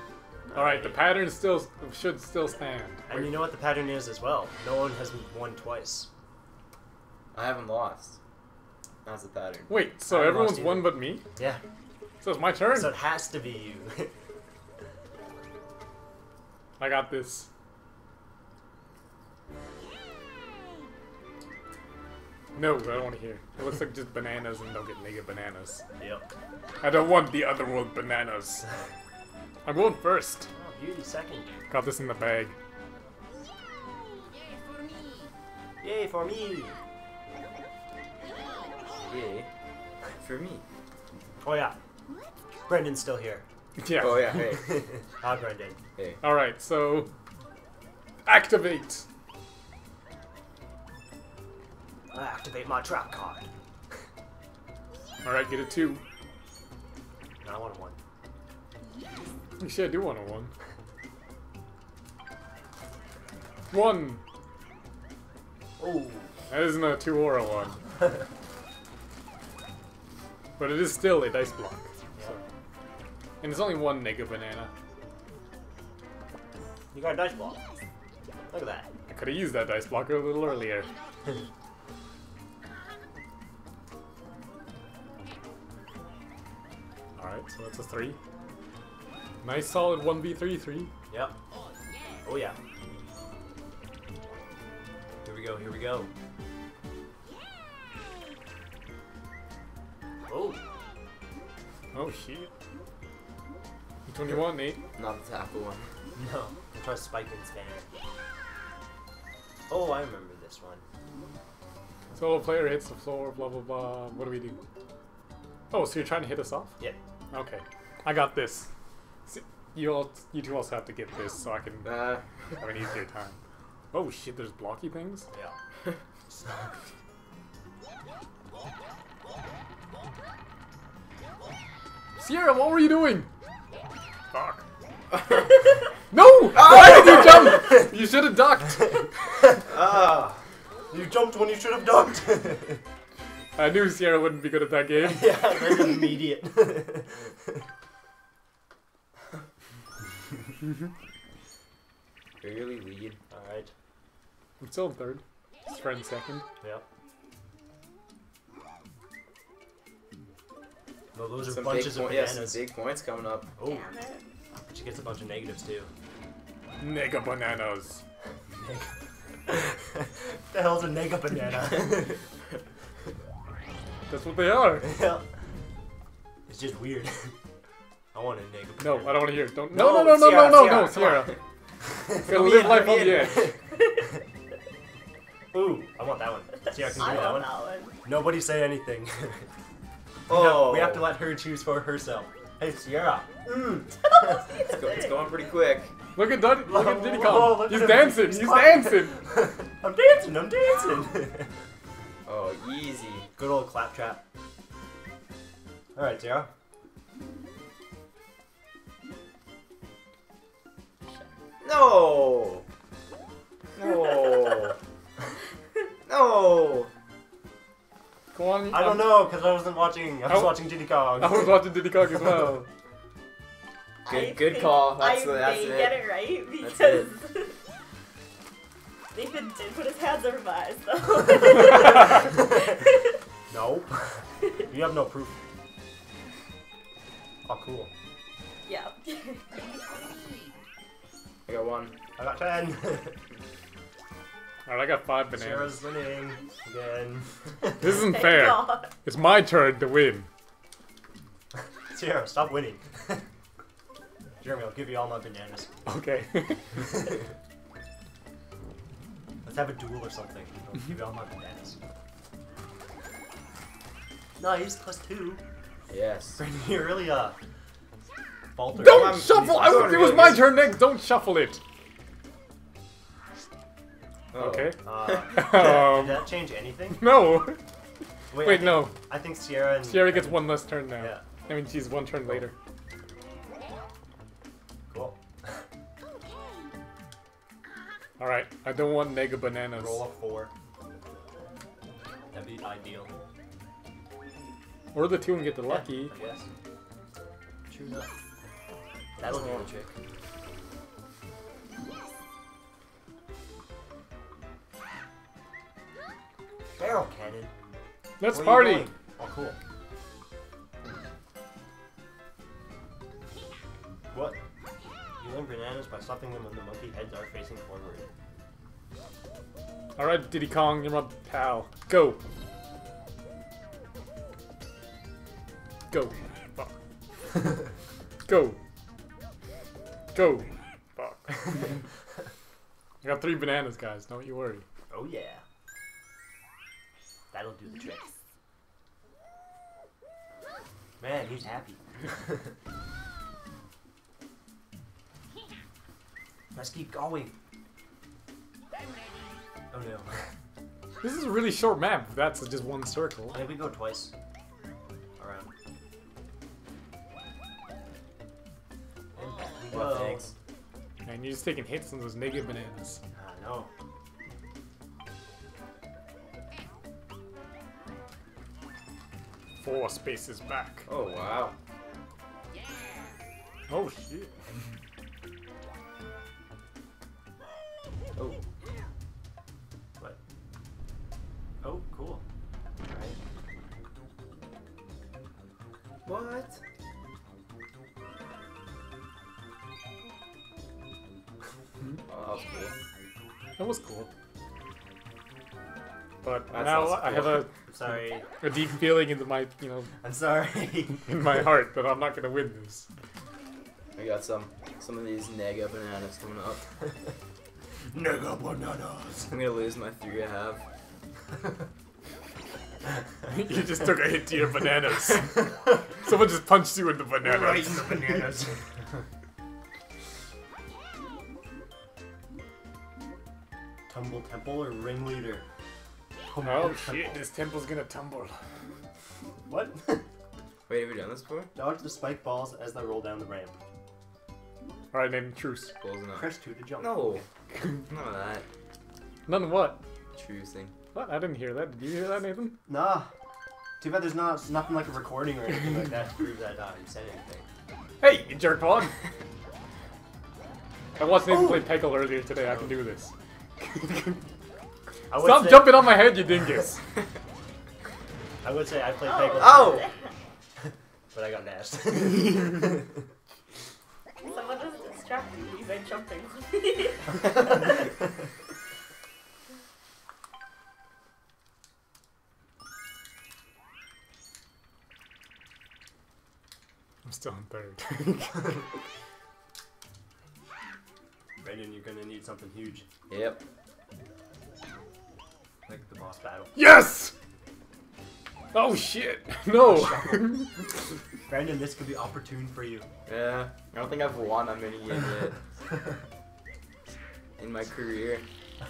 Alright, the pattern still should still stand. And you know what the pattern is as well. No one has won twice. I haven't lost. That's the pattern. Wait, so everyone's won but me? Yeah. So it's my turn? So it has to be you. I got this. No, I don't want to hear. It looks like just bananas and don't get naked bananas. yep. I don't want the other world bananas. I'm going first. Oh, beauty second. Got this in the bag. Yay for me! Yay. For me. Yay for me. Oh yeah. Brendan's still here. Yeah. Oh yeah, hey. Hi ah, Brendan. hey. Alright, so. Activate! I activate my trap card. Alright, get a two. No, I want a one. Actually, I do want a one. One! Oh. That isn't a two or a one. But it is still a dice block. So. And it's only one nega banana. You got a dice block. Look at that. I could have used that dice block a little earlier. Alright, so that's a three. Nice solid 1v3 3. Yep. Oh yeah. Here we go, here we go. Oh, Oh shit. Which one do you want, Nate? Not the tackle one. no. I'll try to spike and spam. Oh, I remember this one. So a player hits the floor, blah blah blah. What do we do? Oh, so you're trying to hit us off? Yep. Okay. I got this. See, You all, you two also have to get this so I can Uh, have an easier time. Oh shit, there's blocky things? Yeah. Sierra, what were you doing? Fuck. No! Why did you jump? You should have ducked. ah! you jumped when you should have ducked. I knew Sierra wouldn't be good at that game. yeah, that's immediate. Really lead. Alright. I'm still in third. His friend second. Yep. No, those Some big, bunches of point, yeah, some big points coming up. oh, but she gets a bunch of negatives too. Nega bananas. the hell's a nega banana? That's what they are. yeah. It's just weird. I want a nega No. I don't want to hear it. Don't. No, No, no, no, no, no, no, no, Sierra, Sierra. Sierra. Gotta live life on the edge. Ooh, I want that one. See, I can do I that one. that one. Nobody say anything. Oh! we have to let her choose for herself. Hey, Sierra. Mm. It's, go, it's going pretty quick. Look at Duddy, look at Diddy Whoa, Kong. look He's at dancing. He's He's dancing. I'm dancing. I'm dancing. Oh, easy. Good old claptrap. All right, Sierra. No! No! no! Go on. I don't know because I wasn't watching. I was Oh. watching Diddy Kong. I was watching Diddy Kong as well. Good- I good call. That's I the- that's may it. get it right because Nathan did put his hands over my eyes though. no. you have no proof. Oh, cool. yeah. I got one. I got ten. Alright, I got five bananas. Sierra's winning again. This isn't Thank fair. God. It's my turn to win. Sierra, stop winning. Jeremy, I'll give you all my bananas. Okay. Let's have a duel or something. I'll give you all my bananas. Nice, plus two. Yes. Brendan, you really uh faltered. don't I'm- shuffle. I, it was my turn next. Don't shuffle it. Oh. Okay. Uh, Um, did that change anything? no. Wait, I think- no. I think Sierra and Sierra gets one less turn now. Yeah. I mean, she's one turn later. Alright, I don't want nega bananas. Roll a four. That'd be ideal. Or the two and get the Yeah, lucky. I guess. True enough. That'll do the trick. Barrel cannon. Let's Where party! Oh, cool. Bananas by stuffing them when the monkey heads are facing forward. Alright, Diddy Kong, you're my pal. Go! Go. Fuck. Go. Go. Fuck. I got three bananas, guys. Don't you worry. Oh yeah. That'll do the trick. Man, he's happy. Let's keep going. Oh no. This is a really short map. if That's just one circle. I think we go twice. Around. And we Well, go. thanks. And you're just taking hits on those negative bananas. I know. Four spaces back. Oh wow. Oh shit. What? Oh, that was cool. That was cool. But That now sounds I have a, I'm sorry. a deep feeling in my, you know, I'm sorry. in my heart that I'm not gonna win this. I got some some of these nega bananas coming up. Nega bananas. I'm gonna lose my three I have. you just took a hit to your bananas. Someone just punched you in the bananas. Right in the bananas. Tumble Temple or Ringleader? Oh shit, this temple's gonna tumble. What? Wait, have we done this before? Dodge the spike balls as they roll down the ramp. Alright, name truce. Closing up. Press 2 to jump. No. None of that. None of what? True thing. What? I didn't hear that. Did you hear that, Nathan? Nah. Too bad there's not nothing like a recording or anything like that to prove that uh, you said anything. Hey, you jerkball! I watched Nathan Oh. play Peggle earlier today. I can do this. I would Stop say, jumping on my head, you dingus! I would say I played Oh. Peggle, Oh! but I got nashed. Someone just distracted me by jumping. still in third. Brendan, you're gonna need something huge, Yep. like the boss battle. yes! Oh shit! No! Brendan, this could be opportune for you. Yeah. I don't think I've won a mini game yet in my career.